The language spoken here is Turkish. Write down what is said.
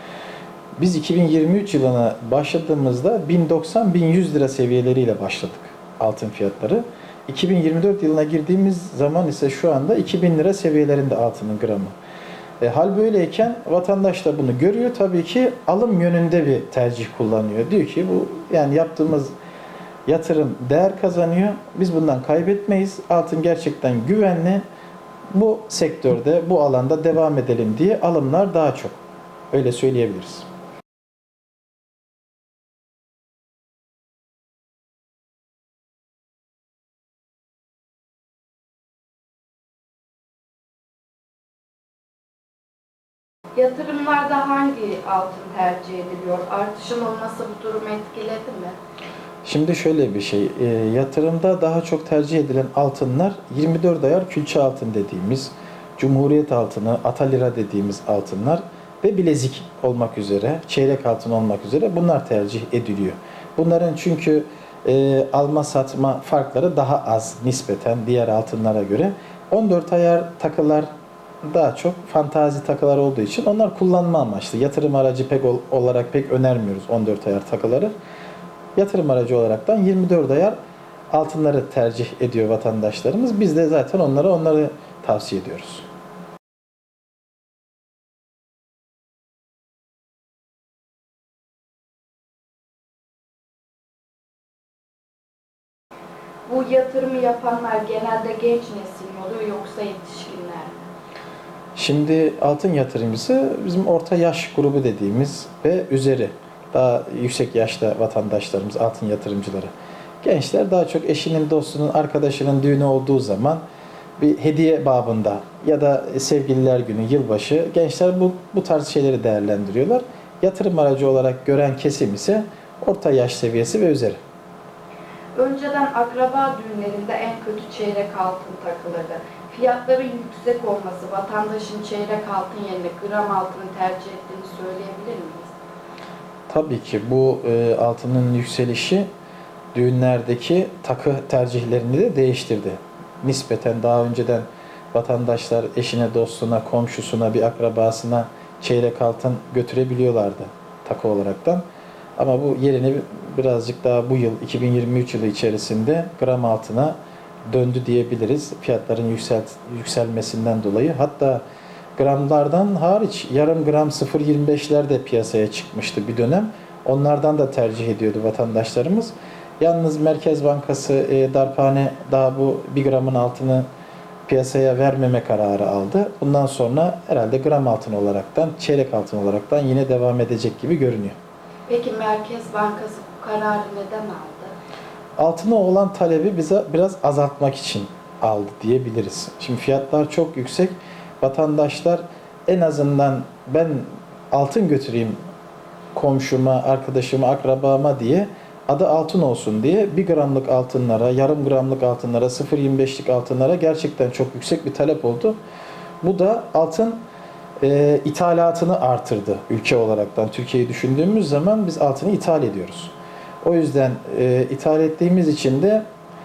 Biz 2023 yılına başladığımızda 1090-1100 lira seviyeleriyle başladık altın fiyatları. 2024 yılına girdiğimiz zaman ise şu anda 2000 lira seviyelerinde altının gramı. E, hal böyleyken vatandaş da bunu görüyor. Tabii ki alım yönünde bir tercih kullanıyor. Diyor ki bu yani yaptığımız yatırım değer kazanıyor. Biz bundan kaybetmeyiz. Altın gerçekten güvenli. Bu sektörde, bu alanda devam edelim diye alımlar daha çok. Öyle söyleyebiliriz. Yatırımlarda hangi altın tercih ediliyor? Artışın olması bu durumu etkiledi mi? Şimdi şöyle bir şey, e, yatırımda daha çok tercih edilen altınlar 24 ayar külçe altın dediğimiz, Cumhuriyet altını, Atalira dediğimiz altınlar ve bilezik olmak üzere, çeyrek altın olmak üzere bunlar tercih ediliyor. Bunların çünkü e, alma satma farkları daha az nispeten diğer altınlara göre. 14 ayar takılar daha çok fantazi takılar olduğu için onlar kullanma amaçlı. Yatırım aracı pek ol- olarak pek önermiyoruz 14 ayar takıları. Yatırım aracı olaraktan 24 ayar altınları tercih ediyor vatandaşlarımız. Biz de zaten onlara onları tavsiye ediyoruz. Bu yatırımı yapanlar genelde genç nesil mi oluyor yoksa yetişkinler mi? Şimdi altın yatırımcısı bizim orta yaş grubu dediğimiz ve üzeri daha yüksek yaşta vatandaşlarımız, altın yatırımcıları. Gençler daha çok eşinin, dostunun, arkadaşının düğünü olduğu zaman bir hediye babında ya da sevgililer günü, yılbaşı gençler bu, bu tarz şeyleri değerlendiriyorlar. Yatırım aracı olarak gören kesim ise orta yaş seviyesi ve üzeri. Önceden akraba düğünlerinde en kötü çeyrek altın takılırdı. Fiyatların yüksek olması vatandaşın çeyrek altın yerine gram altını tercih ettiğini söyleyebilir miyiz? Tabii ki bu e, altının yükselişi düğünlerdeki takı tercihlerini de değiştirdi. Nispeten daha önceden vatandaşlar eşine, dostuna, komşusuna, bir akrabasına çeyrek altın götürebiliyorlardı takı olaraktan. Ama bu yerini birazcık daha bu yıl 2023 yılı içerisinde gram altına döndü diyebiliriz. Fiyatların yüksel, yükselmesinden dolayı. Hatta gramlardan hariç yarım gram 0.25'ler de piyasaya çıkmıştı bir dönem. Onlardan da tercih ediyordu vatandaşlarımız. Yalnız Merkez Bankası e, darphane daha bu 1 gramın altını piyasaya vermeme kararı aldı. Bundan sonra herhalde gram altın olaraktan, çeyrek altın olaraktan yine devam edecek gibi görünüyor. Peki Merkez Bankası bu kararı neden aldı? Altına olan talebi bize biraz azaltmak için aldı diyebiliriz. Şimdi fiyatlar çok yüksek. Vatandaşlar en azından ben altın götüreyim komşuma, arkadaşıma, akrabama diye adı altın olsun diye 1 gramlık altınlara, yarım gramlık altınlara, 0.25'lik altınlara gerçekten çok yüksek bir talep oldu. Bu da altın e, ithalatını artırdı ülke olaraktan. Türkiye'yi düşündüğümüz zaman biz altını ithal ediyoruz. O yüzden e, ithal ettiğimiz için de